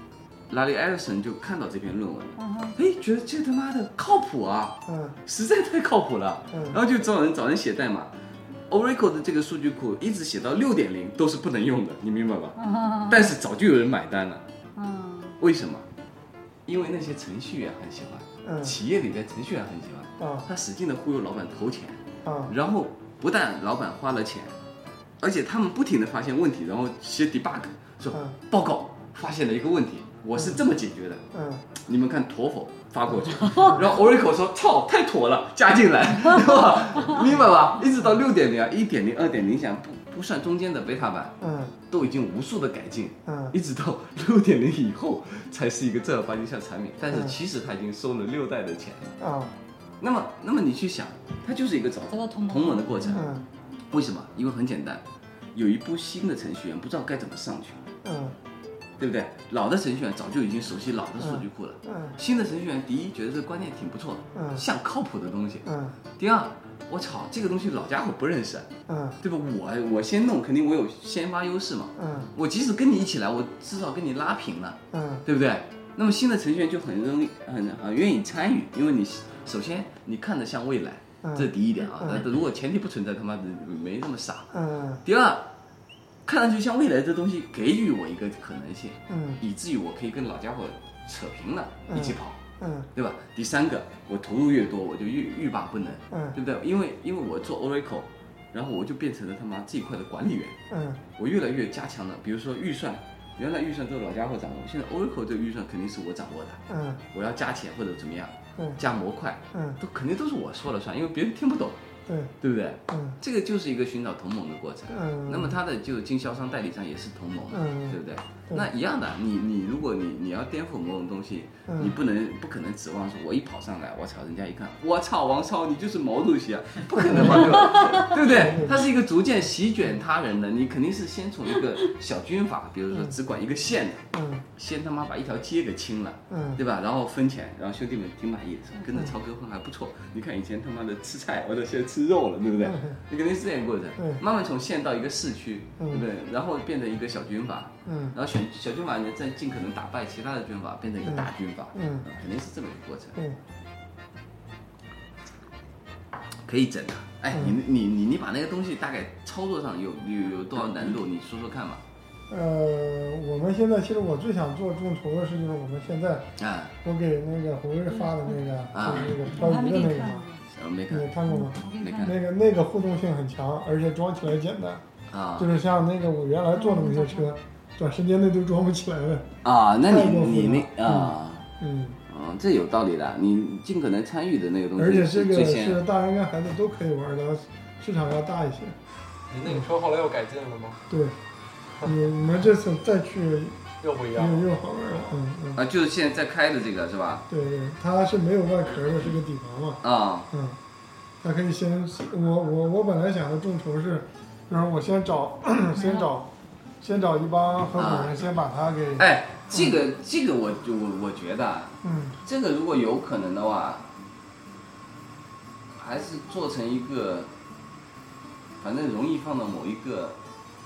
拉里艾尔森就看到这篇论文，嗯哼，哎，觉得这他妈的靠谱啊，嗯实在太靠谱了。嗯然后就找人找人写代码，Oracle 的这个数据库一直写到六点零都是不能用的，你明白吧？嗯哼但是早就有人买单了，嗯为什么？因为那些程序员很喜欢，嗯企业里面程序员很喜欢，啊他使劲的忽悠老板投钱，啊然后不但老板花了钱，而且他们不停的发现问题，然后写 debug 说嗯报告发现了一个问题，我是这么解决的，嗯你们看妥否发过去，然后 Oracle 说操太妥了，加进来，对吧？明白吧？一直到六点零啊，一点零、二点零，想不不算中间的贝塔版，嗯都已经无数的改进，嗯一直到六点零以后才是一个正儿八经像产品。但是其实它已经收了六代的钱。啊那么，那么你去想，它就是一个找这个同盟同盟的过程。嗯为什么？因为很简单，有一波新的程序员不知道该怎么上去，嗯对不对？老的程序员早就已经熟悉老的数据库了。嗯新的程序员，第一觉得这观念挺不错的，嗯像靠谱的东西；嗯第二，我操，这个东西老家伙不认识，啊嗯对吧？我我先弄，肯定我有先发优势嘛。嗯我即使跟你一起来，我至少跟你拉平了，嗯对不对？那么新的程序员就很容易很很愿意参与，因为你首先你看得向未来，嗯这是第一点啊。嗯但如果前提不存在，他妈的没那么傻。嗯第二，看上去像未来这东西给予我一个可能性，嗯以至于我可以跟老家伙扯平了，嗯一起跑，嗯对吧？第三个，我投入越多，我就越欲罢不能，嗯对不对？因为因为我做 Oracle，然后我就变成了他妈这一块的管理员，嗯我越来越加强了，比如说预算。原来预算都是老家伙掌握，现在 Oracle 这个预算肯定是我掌握的。嗯我要加钱或者怎么样，嗯加模块，嗯，都肯定都是我说了算，因为别人听不懂，对，对不对？嗯这个就是一个寻找同盟的过程。嗯。那么它的就经销商代理商也是同盟，嗯对不对？对那一样的，你你如果你你要颠覆某种东西，嗯你不能不可能指望说我一跑上来，我操，人家一看，我操，王超你就是毛主席啊，不可能嘛，对 吧？对不对？它是一个逐渐席卷他人的，你肯定是先从一个小军阀，比如说只管一个县的，嗯先他妈把一条街给清了。嗯对吧？然后分钱，然后兄弟们挺满意的，说跟着超哥混还不错。你看以前他妈的吃菜，我到现在吃肉了，对 不对嗯？你肯定是这样过程嗯，慢慢从县到一个市区，嗯对不对？然后变成一个小军阀，嗯然后选小军阀，你再尽可能打败其他的军阀，变成一个大军阀，嗯嗯，肯定是这么一个过程，对，可以整的。哎，你嗯你你你把那个东西大概操作上有有有多少难度？你说说看嘛。呃，我们现在其实我最想做众筹的事就是我们现在啊，我给那个胡瑞发的那个啊就是那个漂我还没移的给那你个看我没看嘛你看过，，过吗？我给没你看看那个那个互动性很强，而且装起来简单，啊就是像那个我原来做的那些车，短时间内都装不起来的。啊，那你太过分你了那啊。嗯，嗯，这有道理的。你尽可能参与的那个东而且西这是个最先是大人跟孩子都可以玩的，市场要大一些。你那个车后来又改进了吗？对，你你们这次再去又不一样又了。又好玩了。嗯嗯，啊，就是现在在开的这个是吧？对对，它是没有外壳的，是个底盘嘛。啊、嗯，它可以先，我我我本来想的众筹是，就是我先找 先找先找一帮合伙人，先把它给哎，这个这个我就我我觉得啊，嗯这个如果有可能的话，还是做成一个，反正容易放到某一个